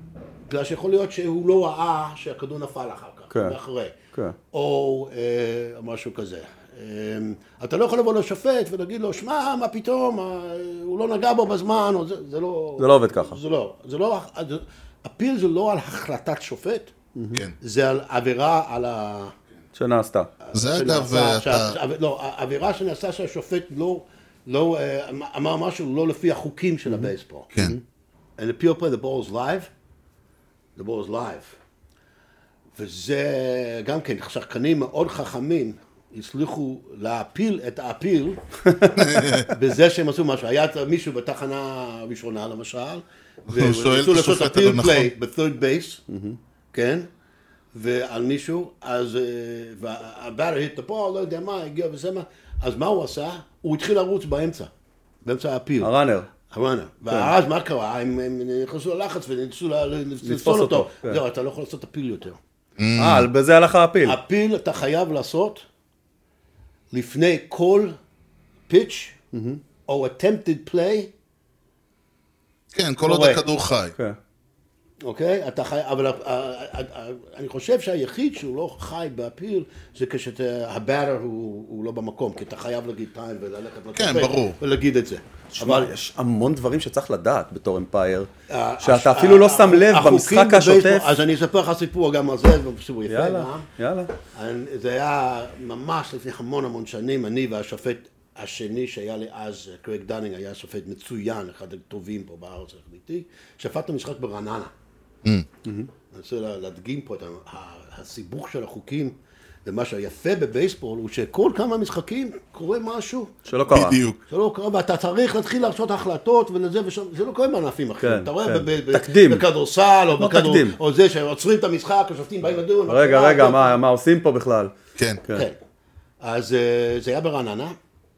בגלל שיכול להיות שהוא לא ראה שהכדור נפל אחר כך, כן. אחרי. כן. או אה, משהו כזה. אה, אתה לא יכול לבוא לשופט ולהגיד לו, שמע, מה פתאום, אה, הוא לא נגע בו בזמן, או זה, זה לא... זה לא עובד ככה. זה לא. זה לא... הפיל זה לא על החלטת שופט, כן. זה על עבירה על ה... שנעשתה. זה אגב, אה, שנעשה, אתה... שה- לא, העבירה שנעשה שהשופט לא, לא, אה, אמר משהו לא לפי החוקים של הבייסבול. Mm-hmm. כן. And the pure play, the ball is live, the ball is live. וזה גם כן, שחקנים מאוד חכמים הצליחו להפיל את האפיל בזה שהם עשו משהו. היה מישהו בתחנה הראשונה למשל, הוא שואל את ורצו לעשות השופט, appeal אבל נכון. Mm-hmm. play ב-third base, כן? ועל מישהו, אז אה, הבאר hit the ball, לא יודע מה, הגיע וזה מה, אז מה הוא עשה? הוא התחיל לרוץ באמצע, באמצע האפיל. הראנר. כן. הוואנה. ואז מה קרה? הם הם נכנסו ללחץ וניסו ל- לפסול אותו, אותו. כן. זהו, אתה לא יכול לעשות את הפיל יותר. אה, על- בזה הלך הפיל. הפיל אתה חייב לעשות לפני כל פיץ' או attempted play, כן, כל עוד קורה. הכדור חי. כן. אוקיי? אתה חי... אבל ה- ה- ה- ה- אה, אני חושב שהיחיד שהוא לא חי בהפיל זה כשהבאטר הוא הוא לא במקום, כי אתה חייב להגיד טיים וללכת כן, לקפה ברור. ולהגיד את זה. אבל יש המון דברים שצריך לדעת בתור אמפייר, ה- שאתה הש- אפילו לא שם לב אה, החוקים במשחק בבייסבול- השוטף. אז אני אספר לך סיפור גם על זה, שהוא יפה. יאללה, מה? יאללה. אני- זה היה ממש לפני המון המון שנים, אני והשופט השני שהיה לי אז, קרייג דנינג, היה שופט מצוין, אחד הטובים פה בארץ, יחד איתי, שפטנו משחק ברעננה. Mm-hmm. אני רוצה לה- להדגים פה את ה- ה- הסיבוך של החוקים, ומה שהיפה בבייסבול הוא שכל כמה משחקים קורה משהו שלא קרה. בדיוק. שלא קרה, ואתה צריך להתחיל לעשות החלטות ולזה ושם, זה לא קורה בענפים אחרים. כן, אתה רואה, כן. ב- ב- ב- תקדים. בכדורסל, או כמו בכדור, תקדים. או זה שעוצרים את המשחק, השופטים באים לדון. רגע, מה- רגע, אוקיי. מה- מה עושים פה בכלל? כן. כן. אז אה, זה היה ברעננה,